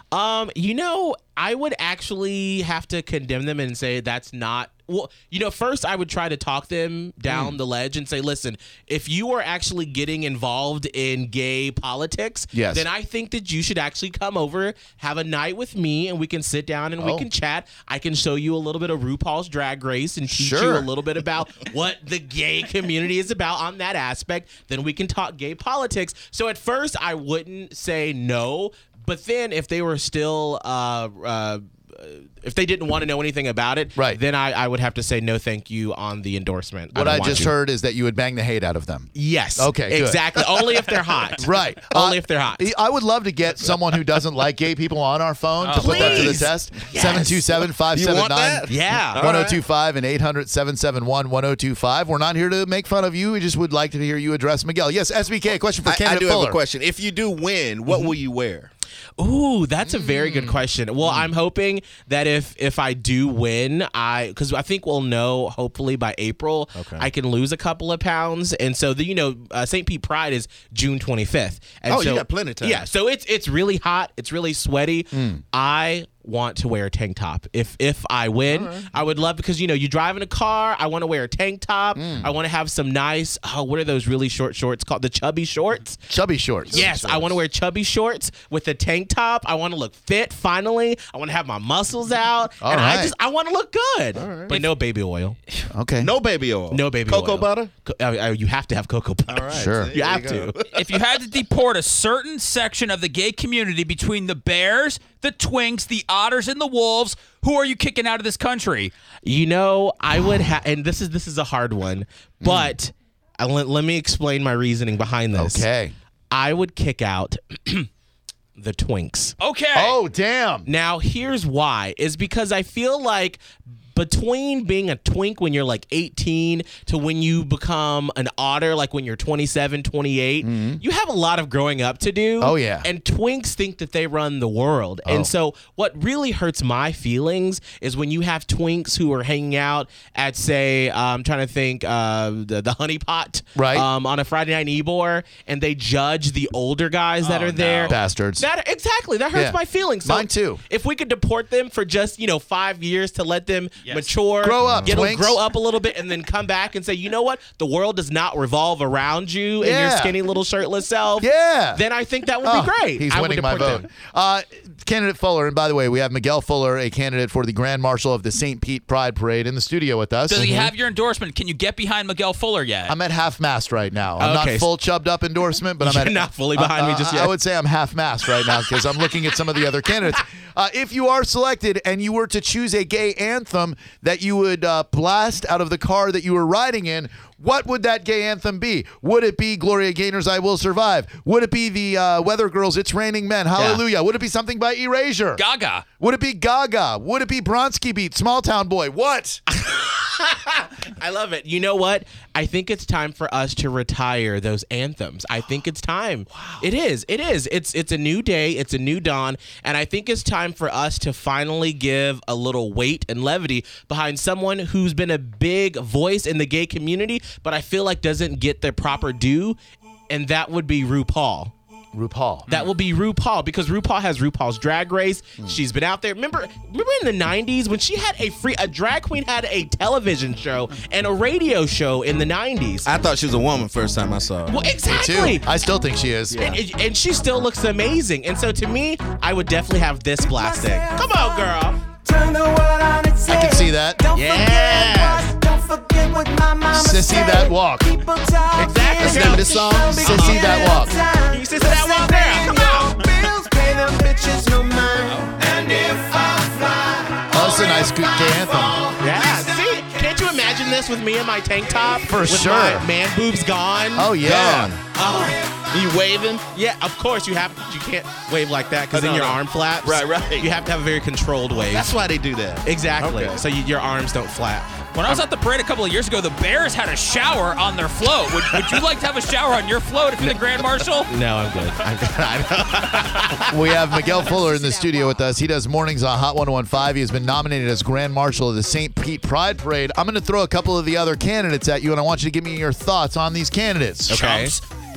Um, you know, I would actually have to condemn them and say that's not well, you know, first I would try to talk them Hmm. down the ledge and say, listen, if you are actually getting involved in gay politics, Yes. then I think that you should actually come over, have a night with me, and we can sit down and Oh. we can chat. I can show you a little bit of RuPaul's drag race and teach you Sure. a little bit about what the gay community is about on that aspect. Then we can talk gay politics. So at first I wouldn't say no, but then if they were still uh, uh, if they didn't want to know anything about it, Right. then I, I would have to say no thank you on the endorsement. What don't I, want just you. heard is that you would bang the hate out of them. Yes. Okay, good. Exactly. Only if they're hot. Right. Uh, Only if they're hot. I would love to get someone who doesn't like gay people on our phone to put that to the Please. test. Yes. 727 579 that? Yeah. 1025 and 800 771 1025. We're not here to make fun of you. We just would like to hear you address Miguel. Yes, SBK, a question for I, I Candidate do Fuller. Mm-hmm. have a question. If you do win, what will you wear? Ooh, that's a very Mm. good question. Well, I'm hoping that if if I do win, I because I think we'll know hopefully by April. Okay. I can lose a couple of pounds, and so the you know uh, St. Pete Pride is June 25th. And Oh, you so, got plenty of time. Mm. Yeah, so it's it's really hot. It's really sweaty. I want to wear a tank top if if I win. I would love because you know you drive in a car. I want to wear a tank top. Mm. I want to have some nice. Oh, what are those really short shorts called? The chubby shorts. Chubby shorts. Yes, I want to wear chubby shorts with a tank top. I want to look fit finally. I want to have my muscles out, All and right. I just I want to look good. But no baby oil. Okay. No baby oil. No baby Cocoa oil. butter. Co- I- I- you have to have cocoa butter. Sure. There You have go. to. if you had to deport a certain section of the gay community between the bears, the twinks, the otters, and the wolves, who are you kicking out of this country? You know, I would have, and this is this is a hard one, but I- let, let me explain my reasoning behind this. Okay. I would kick out the twinks. Okay. Oh, damn. Now, here's why is because I feel like between being a twink when you're like 18 to when you become an otter like when you're 27 28 you have a lot of growing up to do Mm-hmm. Oh, yeah. Oh. and twinks think that they run the world and so what really hurts my feelings is when you have twinks who are hanging out at say uh, i'm trying to think uh, the, the honey pot Right. um, on a friday night in ebor and they judge the older guys that Oh, are there no. Bastards. that exactly that hurts Yeah. my feelings. So Mine too. If we could deport them for just you know five years to let them Yes. mature, Grow up, get twinks. grow up a little bit, and then come back and say, you know what? The world does not revolve around you and your Yeah. skinny little shirtless self. Yeah. Then I think that would be Oh, great. He's I would winning my deport them. vote. Uh, candidate Fuller, and by the way, we have Miguel Fuller, a candidate for the Grand Marshal of the St. Pete Pride Parade, in the studio with us. Does he have your endorsement? Can you get behind Miguel Fuller yet? Mm-hmm. I'm at half mast right now. I'm Okay. not full chubbed up endorsement, but I'm You're at Uh, not fully behind me just I- I yet. would say I'm half mast right now because I'm looking at some of the other candidates. Uh, if you are selected and you were to choose a gay anthem that you would uh, blast out of the car that you were riding in, what would that gay anthem be? Would it be Gloria Gaynor's "I Will Survive"? Would it be the uh, Weather Girls' "It's Raining Men"? Hallelujah! Would it be something by Erasure? Gaga. would it be Gaga? Would it be Bronski Beat, Small Town Boy? What? I love it. You know what? I think it's time for us to retire those anthems. I think it's time. Wow. It is. It is. It's it's a new day, it's a new dawn, and I think it's time for us to finally give a little weight and levity behind someone who's been a big voice in the gay community, but I feel like doesn't get the proper due, and that would be RuPaul. RuPaul. That will be RuPaul because RuPaul has RuPaul's Drag Race. She's been out there. Remember, remember in the '90s when she had a free a drag queen had a television show and a radio show in the '90s. I thought she was a woman first time I saw her. well, Too. exactly. I still think she is. And, and she still looks amazing. And so to me, I would definitely have this blasting. Come on, girl. Turn the world on its head. I can see that. Don't Yes. forget what, don't forget what my mama Sissy said. that walk. People talk. Exactly. That's the name of this song, Sissy that walk. You sissy that walk there. Come on. Bills pay them bitches no mind. And if I fly, Oh, it's a nice good gay anthem. Yeah. See, can't you imagine this with me in my tank top? For with sure. My man boobs gone. Oh yeah. Gone. You waving? Yeah, of course you have. You can't wave like that because Oh, then no, your no. arm flaps. Right, right. You have to have a very controlled wave. That's why they do that. exactly. Okay. So you, your arms don't flap. When I was at the parade a couple of years ago, the Bears had a shower on their float. Would, would you like to have a shower on your float if you're the Grand Marshal? No, I'm good. I'm good. I know. We have Miguel Fuller in the studio with us. He does mornings on Hot 115. He has been nominated as Grand Marshal of the St. Pete Pride Parade. I'm going to throw a couple of the other candidates at you, and I want you to give me your thoughts on these candidates. Chumps.